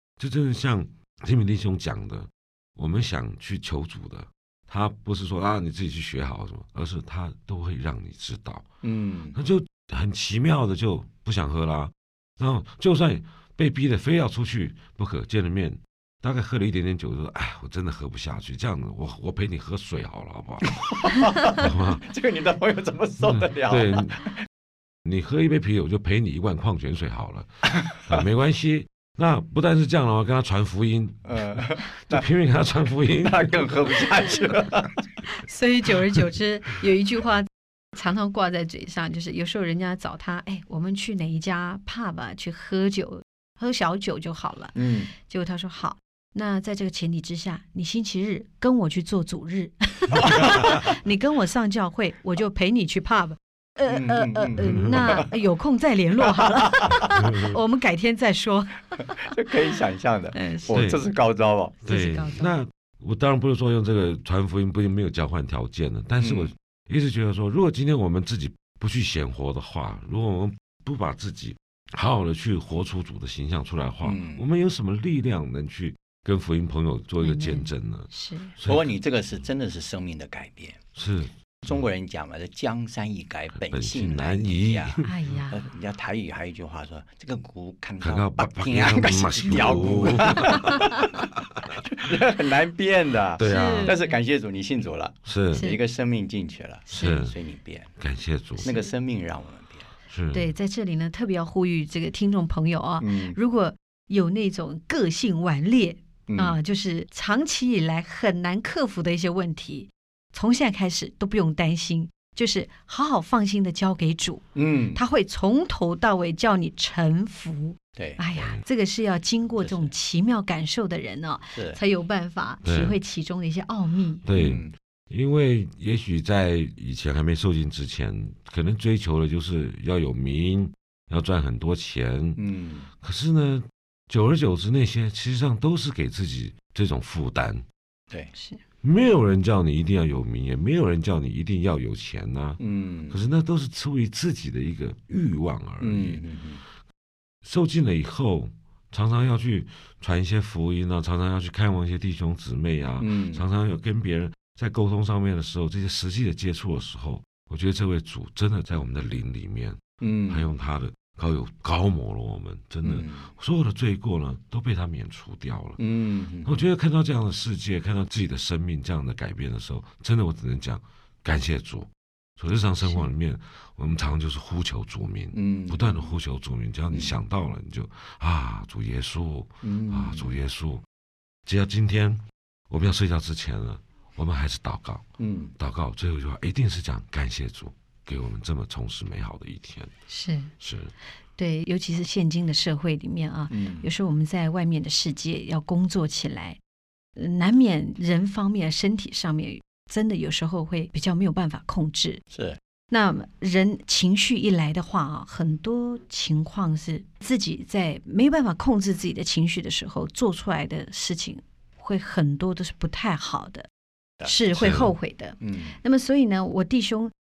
就真的像金米弟兄讲的，我们想去求主的，他不是说啊你自己去学好什么，而是他都会让你知道。 嗯他就很奇妙的就不想喝啦。然后就算被逼的非要出去不可见了面，大概喝了一点点酒，就说：“哎，我真的喝不下去，这样子我我陪你喝水好了，好不好？” 好 吗？这个你的朋友怎么受得了？对，你喝一杯啤酒，我就陪你一罐矿泉水好了，啊，没关系。那不但是这样的话，跟他传福音，呃，就拼命给他传福音。 那更喝不下去了。所以久而久之有一句话常常挂在嘴上，就是有时候人家找他，哎，我们去哪一家 pub 啊去喝酒，喝小酒就好了。嗯，结果他说好，那在这个前提之下，你星期日跟我去做 主日，你跟我上教会，我就陪你去 pub。呃嗯呃嗯呃嗯呃，那呃有空再联络 好了，我们改天再说。这可以想象 的。嗯，是哦，这是高招哦。这是对高招，那我当然不是说用这个传福音，不一定没有交换条件的，但是我嗯一直觉得说，如果今天我们自己不去显活的话，如果我们不把自己好好的去活出主的形象出来的话，嗯我们有什么力量能去跟福音朋友做一个见证呢？是所不以过你这个是真的是生命的改变。是中国人讲嘛，这江山易改，本本性性难难移移 呀。哎呀呃，人家台语还有一句话说：“这个骨看看到到八北京啊，那马是条 骨，很难变的。”对啊是，但是感谢主，你信主了，是是有一个生命进去了，是所以你变，感谢主，那个生命让我们变。是对，在这里呢，特别要呼吁这个听众朋友啊，嗯如果有那种个性顽劣嗯啊，就是长期以来很难克服的一些问题，从现在开始都不用担心，就是好好放心的交给主，嗯，他会从头到尾叫你臣服。对，啊哎呀，这个是要经过这种奇妙感受的人呢、是，才有办法对体会其中的一些奥秘。对。嗯因为也许在以前还没受尽之前，可能追求的就是要有名，要赚很多钱。嗯，可是呢，久而久之，那些其实上都是给自己这种负担。对，是，没有人叫你一定要有名，也没有人叫你一定要有钱呐、嗯，可是那都是出于自己的一个欲望而已。嗯嗯嗯受尽了以后，常常要去传一些福音啊，常常要去看望一些弟兄姊妹啊，嗯常常有跟别人在沟通上面的时候，这些实际的接触的时候，我觉得这位主真的在我们的灵里面，嗯，他用他的高有高摩了我们，真的、嗯所有的罪过呢都被他免除掉了。嗯，我觉得看到这样的世界，看到自己的生命这样的改变的时候，真的我只能讲感谢主。所以日常生活里面，我们常常就是呼求主名，嗯不断的呼求主名。只要你嗯想到了，你就啊，主耶稣，嗯啊，主耶稣。只要今天我们要睡觉之前呢，我们还是祷告，嗯祷告最后一句话一定是讲感谢主给我们这么充实美好的一天。是是，对，尤其是现今的社会里面啊，嗯有时候我们在外面的世界要工作起来，呃难免人方面、身体上面真的有时候会比较没有办法控制。是那么人情绪一来的话啊，很多情况是自己在没有办法控制自己的情绪的时候，做出来的事情会很多都是不太好的，是会是后悔的。嗯那么所以呢，我弟兄